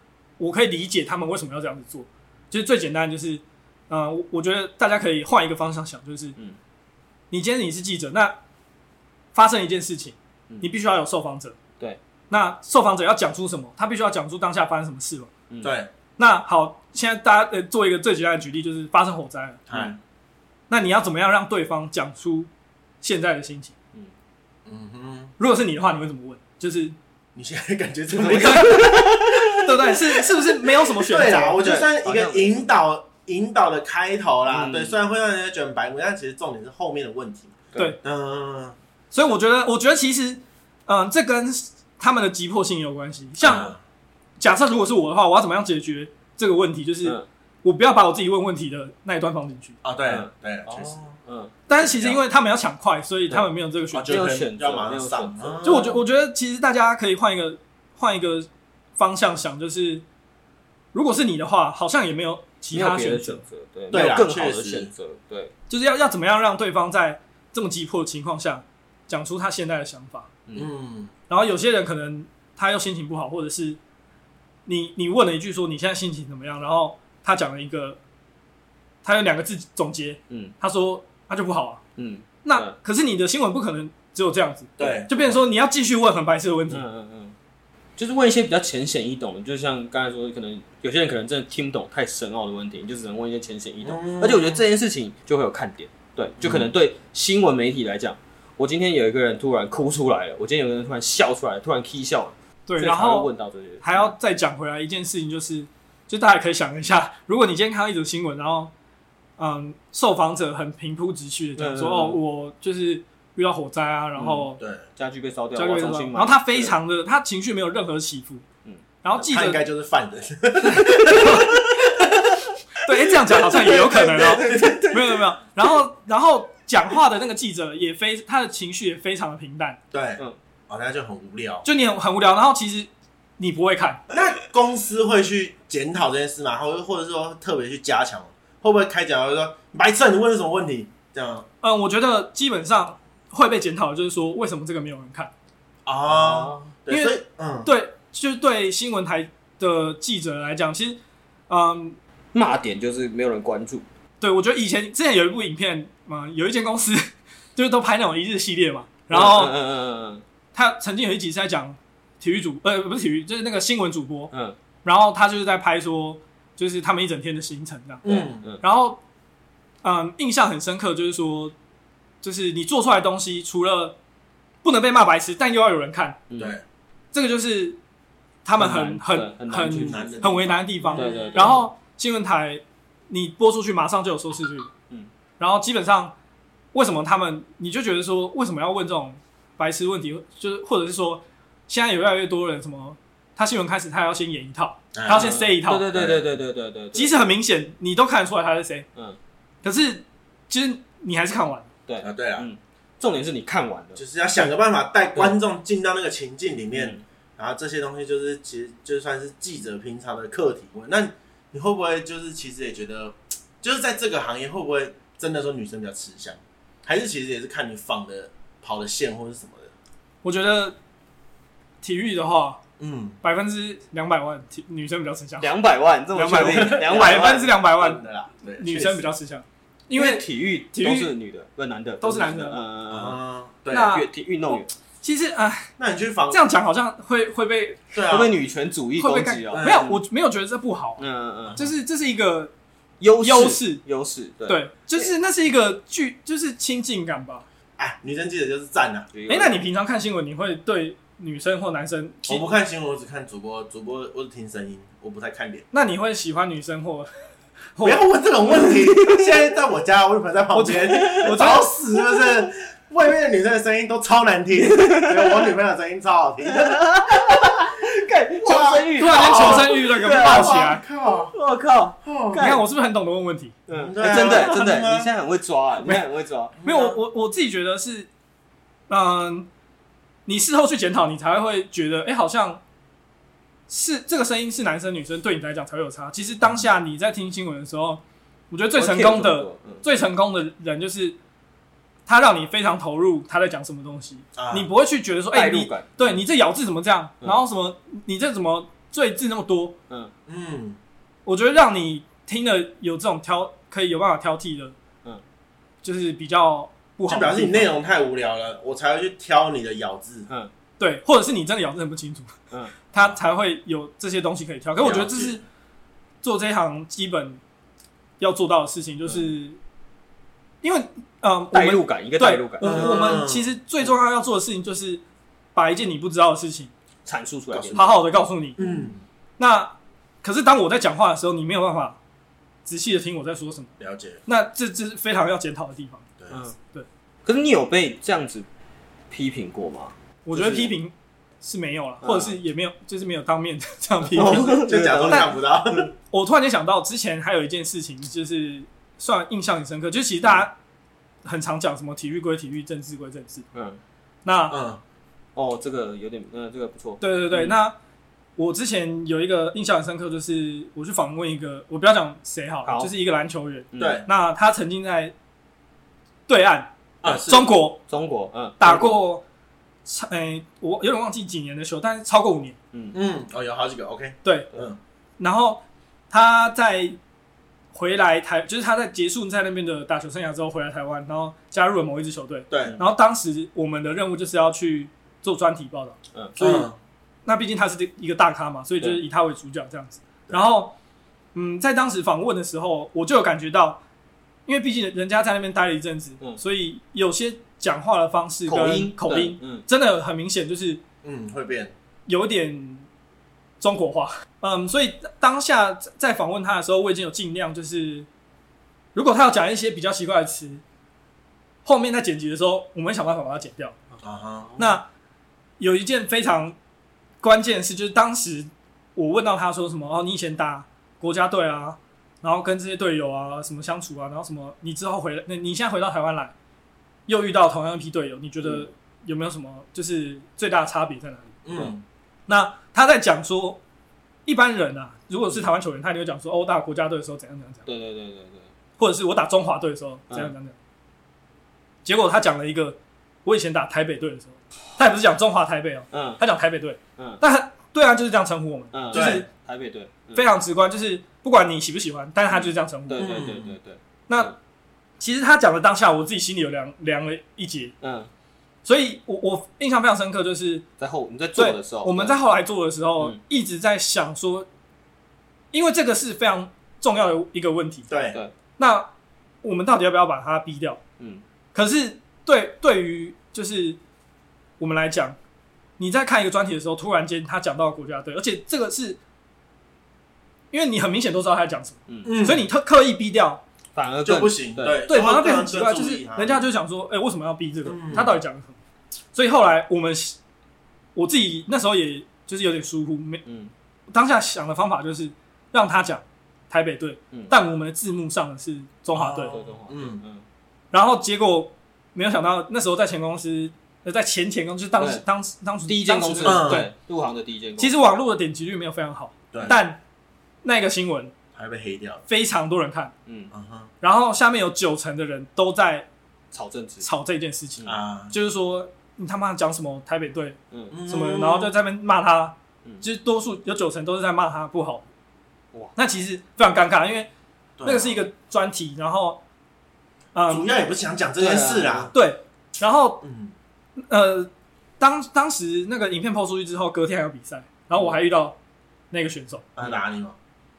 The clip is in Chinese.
我可以理解他们为什么要这样子做。就是最简单，就是，嗯、我我觉得大家可以换一个方向想，就是，嗯你今天你是记者，那发生一件事情，嗯你必须要有受访者，对，那受访者要讲出什么，他必须要讲出当下发生什么事嘛。嗯对，那好，现在大家呃做一个最简单的举例，就是发生火灾了。哎，那你要怎么样让对方讲出现在的心情？嗯哼，如果是你的话，你会怎么问？就是你现在感觉怎么对样？不 对？是是不是没有什么选对啊啦，择？我就算一好个像引导引导的开头啦，嗯对，虽然会让人家觉得很白目，但其实重点是后面的问题。对，嗯，所以我觉得，我觉得其实，嗯、这跟他们的急迫性有关系。像嗯假设如果是我的话，我要怎么样解决这个问题？就是嗯我不要把我自己问问题的那一段放进去。啊，对嗯对，确实，哦，嗯，但是其实因为他们要抢快，所以他们没有这个选啊择。就没有可能选择要马没上有上选择嗯就我觉我觉得其实大家可以换一个换一个方向想，就是如果是你的话，好像也没有其没有他别选的择选，择，对，对没有啦更好确的实选择，对，就是要要怎么样让对方在这么急迫的情况下讲出他现在的想法。嗯，然后有些人可能他又心情不好，或者是你你问了一句说你现在心情怎么样，然后他讲了一个，他有两个字总结，嗯他说那就不好啊。嗯那对可是你的新闻不可能只有这样子，对就变成说你要继续问很白痴的问嗯题，嗯嗯，就是问一些比较浅显易懂的，就像刚才说，可能有些人可能真的听不懂太深奥的问题，你就只能问一些浅显易懂。哦嗯而且我觉得这件事情就会有看点，嗯对，就可能对新闻媒体来讲，我今天有一个人突然哭出来了，我今天有一个人突然笑出来了，突然 k 笑了，对，所以然才会后问到这些，还要再讲回来一件事情，就是就大家可以想一下，如果你今天看到一则新闻，然后嗯，受访者很平铺直叙的讲嗯说、嗯嗯嗯哦，我就是遇到火灾啊，然后、对，家具被烧掉，交啊我给要重对方新买。然后他非常的，他情绪没有任何起伏。嗯然后记他者应该就是犯人，对，哎，这样 讲好像也有可能哦。没有没有没有，然后然后讲话的那个记者也非他的情绪也非常的平淡，对，嗯哦，那就很无聊。就你很很无聊。然后其实你不会看，那公司会去检讨这件事吗？或者或者说特别去加强，会不会开讲就说白痴啊，你问什么问题？这样嗯，我觉得基本上会被检讨，就是说为什么这个没有人看？啊，啊，对，因为所以嗯，对，就是对新闻台的记者来讲，其实嗯，骂点就是没有人关注，对我觉得以前之前有一部影片，嗯，有一间公司 就是都拍那种一日系列嘛，然后嗯嗯他曾经有一集是在讲体育主，呃，不是体育，就是那个新闻主播嗯，嗯然后他就是在拍说，就是他们一整天的行程这样。嗯嗯嗯然后，嗯，印象很深刻，就是说，就是你做出来的东西，除了不能被骂白痴，但又要有人看，嗯，对，这个就是他们很很很难对很难去很拿难的地方很为难的地方。对对对然后新闻台你播出去，马上就有收视率。嗯，然后基本上为什么他们你就觉得说为什么要问这种白痴问题？就是或者是说现在有越来越多人什么，他新闻开始他要先演一套，哎他要先 say 一套，对对对对对对对对，即使很明显你都看得出来他是谁，嗯，可是其实你还是看完。啊，对啊，嗯重点是你看完了，就是要想个办法带观众进到那个情境里面，嗯然后这些东西就是其实就算是记者平常的课题。那你会不会就是其实也觉得，就是在这个行业会不会真的说女生比较吃香，还是其实也是看你放的跑的线或是什么的？我觉得体育的话，嗯，百分之两百万体女生比较吃香，两百万这么确定？两百万分之两百万真的啦，对，女生比较吃香，因因为为体育体育都是女的，不是男的，都是男的啊嗯嗯嗯嗯，嗯，对。那运体运动员其实哎，那你去访这样讲好像会会被会对啊，被女权主义会攻被干击哦。没有，我没有觉得这不好，嗯嗯嗯，这是这是一个优优势优势，对。对，就是那是一个距，就是亲近感吧。哎，女生记者就是赞啊！哎哎，那你平常看新闻，你会对女生或男生我喜不，看新闻，我只看主播，主播我只听声音，我不太看脸。那你会喜欢女 生或？不要问这种问题。现在在我家，我女朋友在旁边，我找死是不是？外面的女生的声音都超难听，只有我女朋友的声音超好听。干求生欲，突然间求生欲那 个对啊爆起来，靠！哦我靠！你干看我是不是很懂得问问题？嗯，对啊哎真的真的，真的吗你现在很会抓，啊，你现在很会抓。没有，我我我自己觉得是，嗯，你事后去检讨，你才会觉得，哎、好像是这个声音是男生女生对你来讲才会有差。其实当下你在听新闻的时候，我觉得最成功我的、听得懂，最成功的人就是他让你非常投入他在讲什么东西，啊你不会去觉得说，嗯哎、代入你感，对你这咬字怎么这样，嗯然后什么你这怎么赘字那么多，嗯嗯，我觉得让你听了有这种挑，可以有办法挑剔的，嗯，就是比较不好就的地方，表示你内容太无聊了，我才会去挑你的咬字。嗯对，或者是你真的咬字很不清楚，嗯，他才会有这些东西可以挑。可我觉得这是做这一行基本要做到的事情，就是、因为嗯，我嗯代们入感，一个代对入感，我我嗯们其实最重要要做的事情就是把一件你不知道的事情阐述出来给你。好好的告诉你。嗯，那可是当我在讲话的时候，你没有办法仔细的听我在说什么，了解。那这这是非常要检讨的地方。对，嗯，对。可是你有被这样子批评过吗？我觉得就是批评是没有了，嗯或者是也没有，就是没有当面 这样批评。就假装看不 到。 我突然间想到，之前还有一件事情，就是算印象很深刻，就是其实大家很常讲什么体育归体育，政治归政治。嗯，那嗯，哦，这个有点，嗯，这个不错。对对对，嗯那我之前有一个印象很深刻，就是我去访问一个，我不要讲谁好了，好就是一个篮球员。嗯对那他曾经在对岸啊，中国中国，嗯，打过，哎、我有点忘记几年的球，但是超过五年。嗯，哦，有好几个 OK。对，嗯然后他在回来台，就是他在结束在那边的打球生涯之后回来台湾，然后加入了某一支球队。对，然后当时我们的任务就是要去做专题报道，嗯，所以嗯那毕竟他是一个大咖嘛，所以就是对以他为主角这样子。对然后，嗯，在当时访问的时候，我就有感觉到，因为毕竟人家在那边待了一阵子，嗯所以有些讲话的方式跟口音，口音对，嗯，真的很明显，就是嗯，会变。有点中国化， 嗯，所以当下在在访问他的时候，我已经有尽量就是，如果他要讲一些比较奇怪的词，后面在剪辑的时候，我们会想办法把它剪掉。啊哈，那有一件非常关键的事，就是当时我问到他说什么哦，你以前打国家队啊，然后跟这些队友啊什么相处啊，然后什么你之后回来，那你现在回到台湾来，又遇到同样一批队友，你觉得有没有什么就是最大的差别在哪里？嗯，那他在讲说，一般人啊，如果是台湾球员，他就会讲说，哦，我打国家队的时候怎样怎样怎样，对对对对对，或者是我打中华队的时候怎样怎样怎样。结果他讲了一个，我以前打台北队的时候，他也不是讲中华台北哦，嗯他讲台北队。嗯但他对啊，就是这样称呼我们，嗯，就对是台北队，嗯非常直观，就是不管你喜不喜欢，但是他就是这样称呼。对对对对对，那其实他讲的当下，我自己心里有量量了一截，嗯，所以我我印象非常深刻，就是在后你在做对，的时候，我们在后来做的时候嗯，一直在想说，因为这个是非常重要的一个问题，对，那我们到底要不要把它逼掉？嗯可是对对于就是我们来讲，你在看一个专题的时候，突然间他讲到国家队，而且这个是因为你很明显都知道他在讲什么，嗯所以你特刻意逼掉，反而就更不行，对对对，就反会而变更很奇怪，就注是意他人家就想说，哎，为什么要逼这个嗯？他到底讲了什么？所以后来我们我自己那时候也就是有点疏忽，没嗯当下想的方法就是让他讲台北队，嗯但我们的字幕上的是中华队，哦对中华，嗯嗯然后结果没有想到那时候在前公司，呃在前前公就是当时对当时当时第一间公司，当时的嗯对，入行的第一间公司。其实网络的点击率没有非常好，对，但那个新闻还被黑掉。非常多人看，嗯，嗯哼然后下面有九成的人都在炒政治，吵这件事情，啊，就是说你他妈讲什么台北队嗯，什么，然后就在那边骂他嗯，就是多数有九成都是在骂他不好。哇，那其实非常尴尬，因为对啊那个是一个专题，然后，主嗯，要也不是想讲这件事啦。对，啊然后嗯，呃，当当时那个影片抛出去之后，隔天还有比赛，然后我还遇到那个选手，他打你吗？